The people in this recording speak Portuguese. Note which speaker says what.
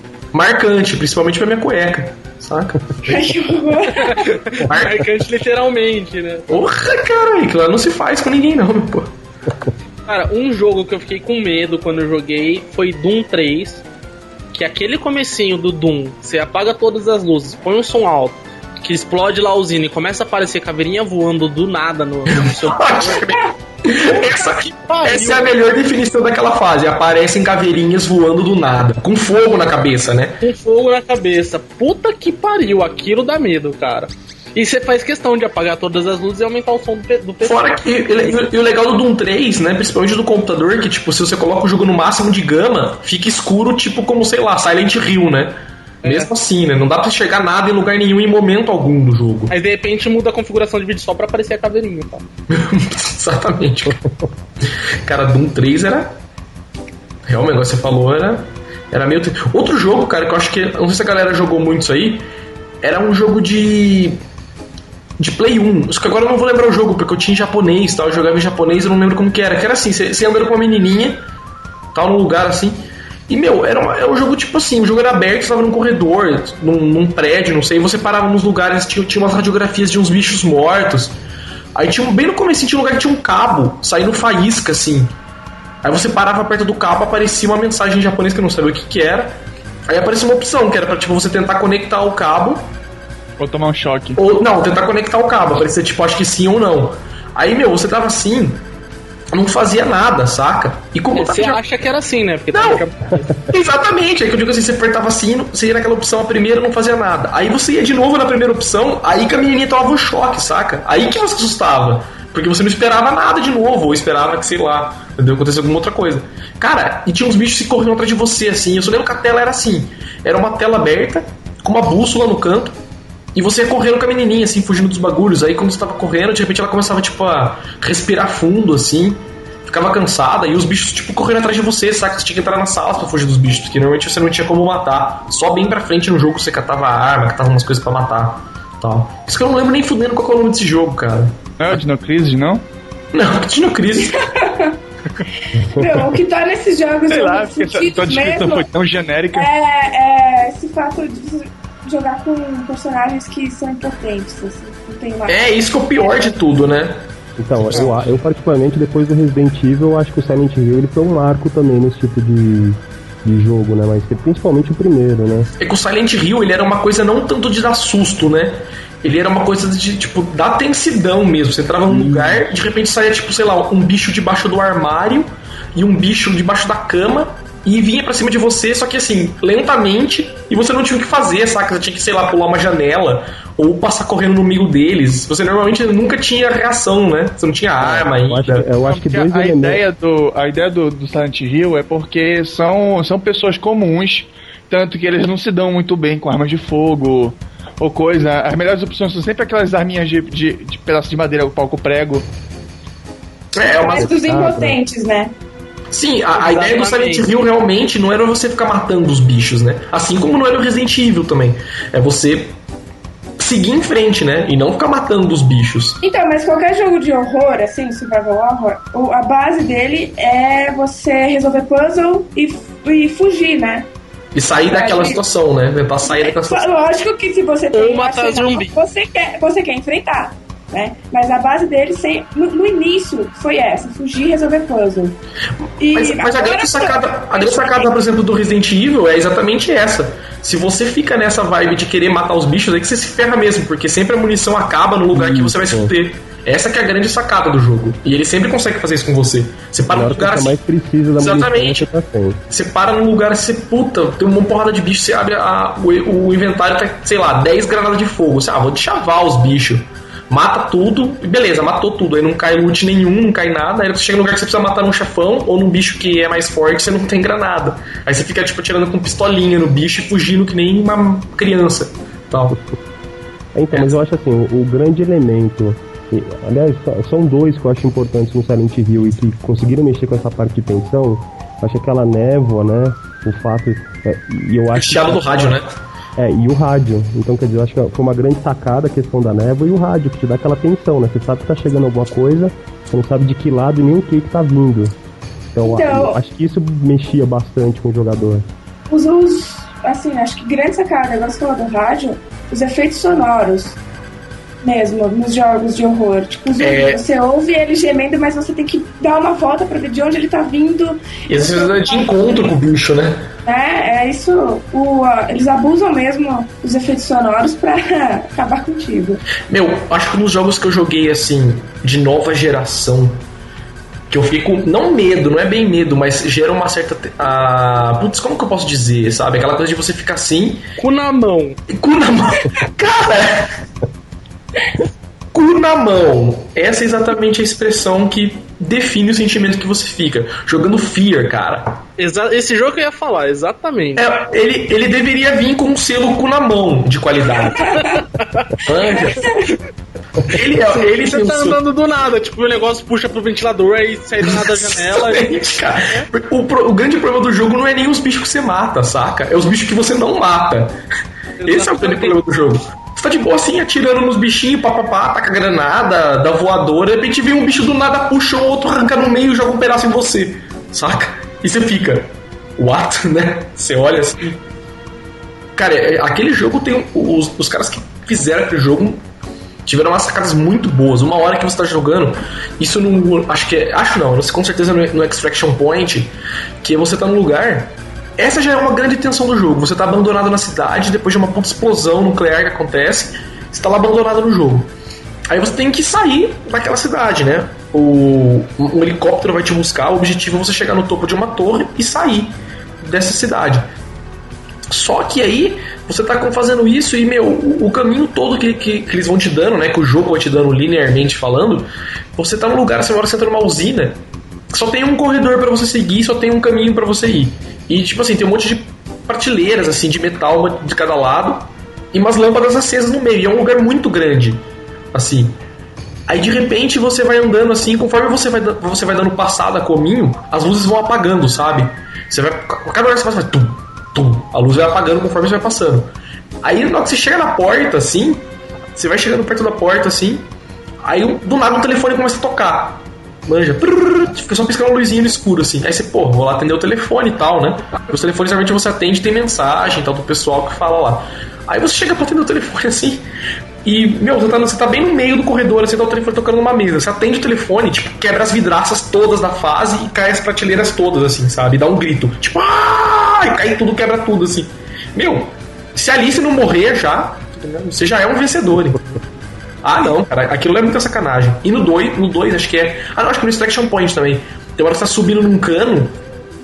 Speaker 1: marcante, principalmente pra minha cueca, saca?
Speaker 2: Ai, que horror.
Speaker 3: Marcante literalmente, né?
Speaker 1: Porra, cara, aquilo lá não se faz com ninguém não, meu pô.
Speaker 3: Cara, um jogo que eu fiquei com medo quando eu joguei foi Doom 3. Que aquele comecinho do Doom, você apaga todas as luzes, põe um som alto, que explode lá a usina e começa a aparecer caveirinha voando do nada no, no seu
Speaker 1: Essa, essa é a melhor definição daquela fase. Aparecem caveirinhas voando do nada, com fogo na cabeça, né?
Speaker 3: com fogo na cabeça. Puta que pariu, aquilo dá medo, cara. E você faz questão de apagar todas as luzes e aumentar o som do, do PC.
Speaker 1: Fora que. E, e o legal do Doom 3, né? Principalmente do computador, que tipo, se você coloca o jogo no máximo de gama, fica escuro, tipo como, sei lá, Silent Hill, né? Mesmo assim, né? Não dá pra enxergar nada em lugar nenhum em momento algum do jogo.
Speaker 3: Aí de repente muda a configuração de vídeo só pra aparecer a caveirinha, tá?
Speaker 1: Exatamente. Cara, Doom 3 era. Realmente, o negócio que você falou era. Era meio. Outro jogo, cara, que eu acho que. Não sei se a galera jogou muito isso aí. Era um jogo de. De Play 1. Só que agora eu não vou lembrar o jogo, porque eu tinha em japonês tal. Eu jogava em japonês e eu não lembro como que era. Que era assim: você, você andando com uma menininha, tal, num lugar assim. E, meu, era, era um jogo tipo assim: o jogo era aberto, você tava num corredor, num, num prédio, não sei. E você parava nos lugares, tinha, tinha umas radiografias de uns bichos mortos. Aí tinha um, bem no começo tinha um lugar que tinha um cabo saindo faísca assim. Aí você parava perto do cabo, aparecia uma mensagem em japonês que eu não sabia o que, que era. Aí aparecia uma opção que era pra tipo você tentar conectar o cabo
Speaker 4: Vou tomar um choque.
Speaker 1: ou não, tentar conectar o cabo, aparecia tipo acho que sim ou não. Aí meu, você tava assim, não fazia nada, saca?
Speaker 3: E como você acha que era assim, né? Porque
Speaker 1: não, exatamente. É que eu digo assim, você apertava assim, você ia naquela opção a primeira não fazia nada. Aí você ia de novo na primeira opção, aí que a menininha tomava um choque, saca? Aí que você assustava. Porque você não esperava nada de novo, ou esperava que, sei lá, entendeu? Acontecesse alguma outra coisa. Cara, e tinha uns bichos se correndo atrás de você, assim. Eu só lembro que a tela era assim. Era uma tela aberta, com uma bússola no canto, e você ia correndo com a menininha, assim, fugindo dos bagulhos. Aí quando você tava correndo, de repente ela começava, tipo, a respirar fundo, assim. Ficava cansada e os bichos, tipo, correndo atrás de você, saca? Você tinha que entrar na sala pra fugir dos bichos, porque normalmente você não tinha como matar. Só bem pra frente no jogo você catava arma, catava umas coisas para matar. Tal. Isso que eu não lembro nem fudendo qual é o nome desse jogo, cara.
Speaker 4: Não é o Dino Crisis, não?
Speaker 1: Não, Dino Crisis.
Speaker 2: Meu, o que tá nesses jogos
Speaker 4: Sei lá, porque tua descrição foi tão genérica.
Speaker 2: É, é esse fato de jogar com personagens que são importantes, assim, não tem uma...
Speaker 1: É, isso que é o pior de tudo, né?
Speaker 5: Então, eu, eu particularmente, depois do Resident Evil, eu acho que o Silent Hill ele foi um marco também nesse tipo de, de jogo, né? Mas principalmente o primeiro, né?
Speaker 1: É que o Silent Hill, ele era uma coisa não tanto de dar susto, né? Ele era uma coisa de, tipo, da tensidão mesmo. Você entrava num lugar e de repente saía, tipo, sei lá, um bicho debaixo do armário e um bicho debaixo da cama e vinha para cima de você, só que assim, lentamente, e você não tinha o que fazer, saca? Você tinha que, sei lá, pular uma janela ou passar correndo no meio deles. Você normalmente nunca tinha reação, né? Você não tinha arma ainda. Eu
Speaker 5: acho, eu acho que dois
Speaker 4: a ideia do A ideia do, do Silent Hill é porque são, são pessoas comuns, tanto que eles não se dão muito bem com armas de fogo ou coisa. As melhores opções são sempre aquelas arminhas de, de, de pedaço de madeira, palco prego.
Speaker 2: É, é uma... dos impotentes, né?
Speaker 1: Sim, a, a ideia do Silent Hill realmente não era você ficar matando os bichos, né? Assim como não era o Resident Evil também. É você seguir em frente, né? E não ficar matando os bichos.
Speaker 2: Então, mas qualquer jogo de horror, assim, survival horror, a base dele é você resolver puzzle e, e fugir, né?
Speaker 1: E sair daquela situação, né? Tentar sair daquela situação.
Speaker 2: Lógico que se você tem
Speaker 3: Ou matar zumbi.
Speaker 2: Você quer, você quer enfrentar né? Mas a base dele sem, no, no, início foi essa, fugir e resolver puzzle.
Speaker 1: E mas, mas a grande sacada, a grande sacada, por exemplo, do Resident Evil é exatamente essa. Se você fica nessa vibe de querer matar os bichos, é que você se ferra mesmo, porque sempre a munição acaba no lugar que você vai se fuder. Essa que é a grande sacada do jogo. E ele sempre consegue fazer isso com você. Você para num lugar
Speaker 5: assim. mais precisa da
Speaker 1: Exatamente. Tá você para num lugar assim, puta, tem uma porrada de bicho, você abre a, o, o inventário, tá, sei lá, 10 granadas de fogo. Você, ah, vou chavar os bichos mata tudo, e beleza, matou tudo. Aí não cai loot nenhum, não cai nada. Aí você chega no lugar que você precisa matar um chefão ou num bicho que é mais forte, você não tem granada. Aí você fica, tipo, tirando com pistolinha no bicho e fugindo que nem uma criança. Tal.
Speaker 5: Então, é. mas eu acho assim, o, o grande elemento. aliás, são dois que eu acho importantes no Silent Hill e que conseguiram mexer com essa parte de tensão. Acho aquela névoa, né? O fato. É, e eu acho.
Speaker 1: O chiado do rádio, né?
Speaker 5: É, e o rádio. Então, quer dizer, eu acho que foi uma grande sacada a questão da névoa e o rádio, que te dá aquela tensão, né? Você sabe que tá chegando alguma coisa, você não sabe de que lado e nem o que que tá vindo. Então, então acho que isso mexia bastante com o jogador.
Speaker 2: Os, os assim, acho que grande sacada, agora você falou do rádio, os efeitos sonoros mesmo nos jogos de horror. Tipo, é... você ouve ele gemendo, mas você tem que dar uma volta pra ver de onde ele tá vindo.
Speaker 1: E às vezes é de encontro com o bicho, né?
Speaker 2: É, é isso. O, uh, eles abusam mesmo dos efeitos sonoros pra acabar contigo.
Speaker 1: Meu, acho que nos jogos que eu joguei, assim, de nova geração, que eu fico, não medo, não é bem medo, mas gera uma certa. Ah, putz, como que eu posso dizer, sabe? Aquela coisa de você ficar assim.
Speaker 3: Cu na mão.
Speaker 1: Cu na mão. Cara! Cu na mão. Essa é exatamente a expressão que define o sentimento que você fica. Jogando Fear, cara.
Speaker 3: Exa esse jogo que eu ia falar, exatamente.
Speaker 1: É, ele, ele deveria vir com um selo cu na mão de qualidade.
Speaker 3: ele é. Ele Você tá andando do nada, tipo, o negócio puxa pro ventilador aí sai do nada da janela. e...
Speaker 1: cara. O, o, grande problema do jogo não é nem os bichos que você mata, saca? É os bichos que você não mata. Exatamente. Esse é o grande problema do jogo tá de boa assim, atirando nos bichinhos, papapá, taca granada, da voadora, de repente vem um bicho do nada, puxa o outro, arranca no meio e joga um pedaço em você, saca? E você fica, what, né? Você olha assim. Cara, é, aquele jogo tem. Os, os caras que fizeram aquele jogo tiveram umas sacadas muito boas. Uma hora que você tá jogando, isso não. Acho que é. Acho não, com certeza no, no Extraction Point, que você tá num lugar essa já é uma grande tensão do jogo. Você tá abandonado na cidade depois de uma puta explosão nuclear que acontece. Você tá lá abandonado no jogo. Aí você tem que sair daquela cidade, né? o, um helicóptero vai te buscar, o objetivo é você chegar no topo de uma torre e sair dessa cidade. Só que aí você tá fazendo isso e, meu, o, o caminho todo que, que, que, eles vão te dando, né? Que o jogo vai te dando linearmente falando, você tá num lugar, você mora, você entra numa usina, só tem um corredor para você seguir, só tem um caminho para você ir. E, tipo assim, tem um monte de prateleiras, assim, de metal de cada lado e umas lâmpadas acesas no meio. E é um lugar muito grande, assim. Aí de repente você vai andando assim, conforme você vai, você vai dando passada a caminho, as luzes vão apagando, sabe? Você vai. Cada hora que você passa, vai tum, tum, a luz vai apagando conforme você vai passando. Aí na hora que você chega na porta, assim, você vai chegando perto da porta assim, aí do nada o telefone começa a tocar. Manja, prrr, fica só piscando uma luzinha no escuro, assim. Aí você, pô, vou lá atender o telefone e tal, né? Os telefones geralmente você atende tem mensagem tal do pessoal que fala lá. Aí você chega pra atender o telefone assim, e, meu, você tá, você tá bem no meio do corredor, assim, tá o telefone tocando numa mesa. Você atende o telefone, tipo, quebra as vidraças todas da fase e cai as prateleiras todas, assim, sabe? E dá um grito. Tipo, ah! E cai tudo, quebra tudo, assim. Meu, se a Alice não morrer já, você já é um vencedor, hein? Ah, não, cara, aquilo é muita sacanagem. E no 2, no 2 acho que é. Ah, não, acho que no Extraction Point também. Tem hora que você tá subindo num cano